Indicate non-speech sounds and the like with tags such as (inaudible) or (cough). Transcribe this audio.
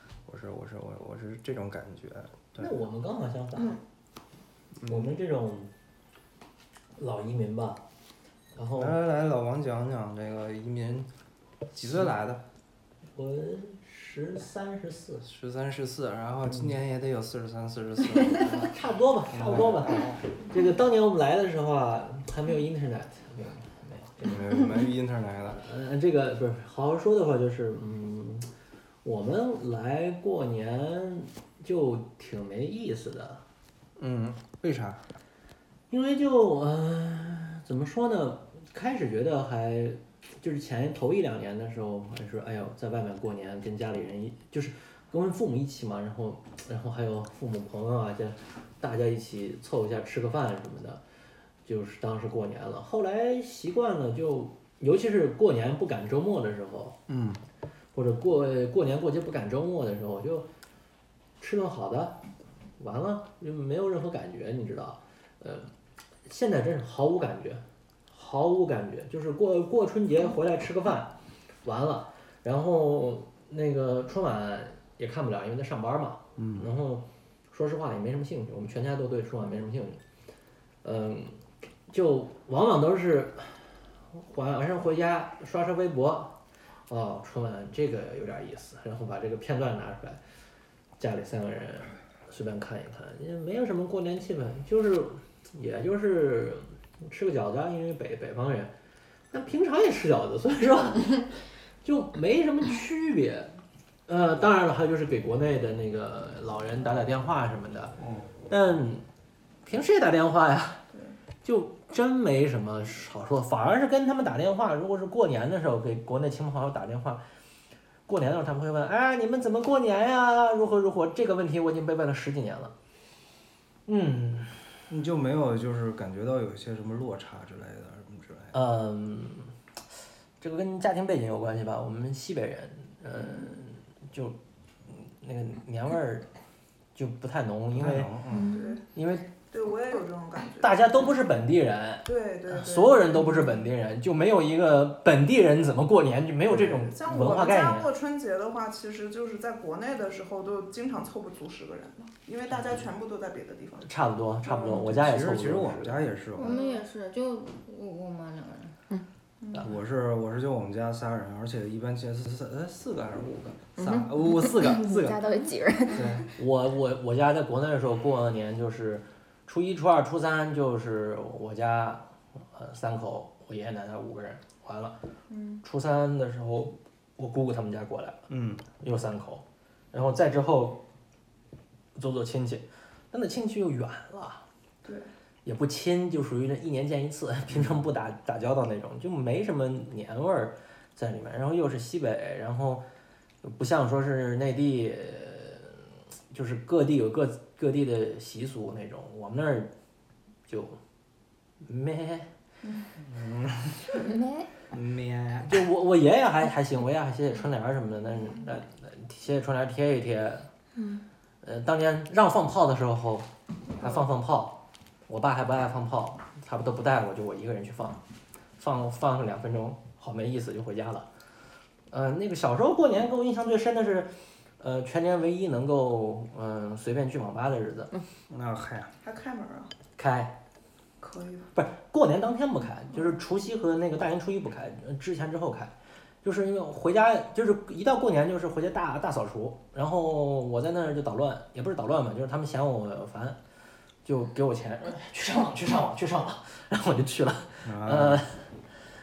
我是我是我我是这种感觉，对那。我们刚好相反，嗯我们这种老移民吧，然后来来来，老王讲讲这个移民几岁来的？我十三十四，十三、十四，然后今年也得有四十三、四十四。(laughs) 差不多吧，差不多吧。这个当年我们来的时候啊，还没有 internet，没有没有。没没 internet 的，嗯，这个不是好好说的话，就是嗯，我们来过年就挺没意思的，嗯，为啥？因为就呃怎么说呢，开始觉得还就是前头一两年的时候，还是哎呦，在外面过年跟家里人一就是跟父母一起嘛，然后然后还有父母朋友啊，这大家一起凑一下吃个饭什么的，就是当时过年了。后来习惯了就，尤其是过年不赶周末的时候，嗯，或者过过年过节不赶周末的时候，就吃顿好的，完了就没有任何感觉，你知道？呃，现在真是毫无感觉，毫无感觉，就是过过春节回来吃个饭，完了，然后那个春晚也看不了，因为在上班嘛，嗯，然后说实话也没什么兴趣，我们全家都对春晚没什么兴趣，嗯，就往往都是晚上回家刷刷微博，哦，春晚这个有点意思，然后把这个片段拿出来，家里三个人随便看一看，也没有什么过年气氛，就是也就是吃个饺子，因为北北方人，那平常也吃饺子，所以说 (laughs) 就没什么区别。呃，当然了，还有就是给国内的那个老人打打电话什么的，但平时也打电话呀？就真没什么好说，反而是跟他们打电话。如果是过年的时候给国内亲朋好友打电话，过年的时候他们会问：“哎，你们怎么过年呀？如何如何？”这个问题我已经被问了十几年了。嗯你就没有就是感觉到有一些什么落差之类的什么之类的？嗯，这个跟家庭背景有关系吧？我们西北人，嗯，就嗯那个年味儿就不太浓，因为嗯，因为对，我也有这种感觉。大家都不是本地人。对对对，所有人都不是本地人，就没有一个本地人怎么过年，就没有这种文我们家化概念。过春节的话，其实就是在国内的时候都经常凑不足十个人嘛，因为大家全部都在别的地方。差不多，差不多，嗯我家也其凑不多实其实我们家也是，我们也是，就我我妈两个人。我是我是就我们家仨人，而且一般接四四呃四个还是五个？仨，我四个四家个。(laughs) 到底几人？对，我我我家在国内的时候过年就是初一、初二、初三，就是我家呃三口，我爷爷奶奶五个人，完了。初三的时候，我姑姑他们家过来了，嗯，又三口，然后再之后走走亲戚，但那亲戚又远了。对。也不亲，就属于那一年见一次，(laughs) 平常不打打交道那种，就没什么年味儿在里面。然后又是西北，然后不像说是内地，呃就是各地有各各地的习俗那种，我们那儿就咩，没。咩，就我我爷爷还还行，我爷爷还写写春联什么的，但是那那写写春联贴一贴，嗯，呃，当年让放炮的时候还放放炮，我爸还不爱放炮，他不都不带我，就我一个人去放，放放上两分钟，好没意思就回家了。呃，那个小时候过年给我印象最深的是，呃，全年唯一能够嗯、随便去网吧的日子，那嗨，还开门啊？开。可以的。不是过年当天不开，就是除夕和那个大年初一不开，呃之前之后开，就是因为回家就是一到过年就是回家大大扫除，然后我在那儿就捣乱，也不是捣乱吧，就是他们嫌我烦，就给我钱呃去上网去上网去上网，(laughs) 然后我就去了，啊，呃，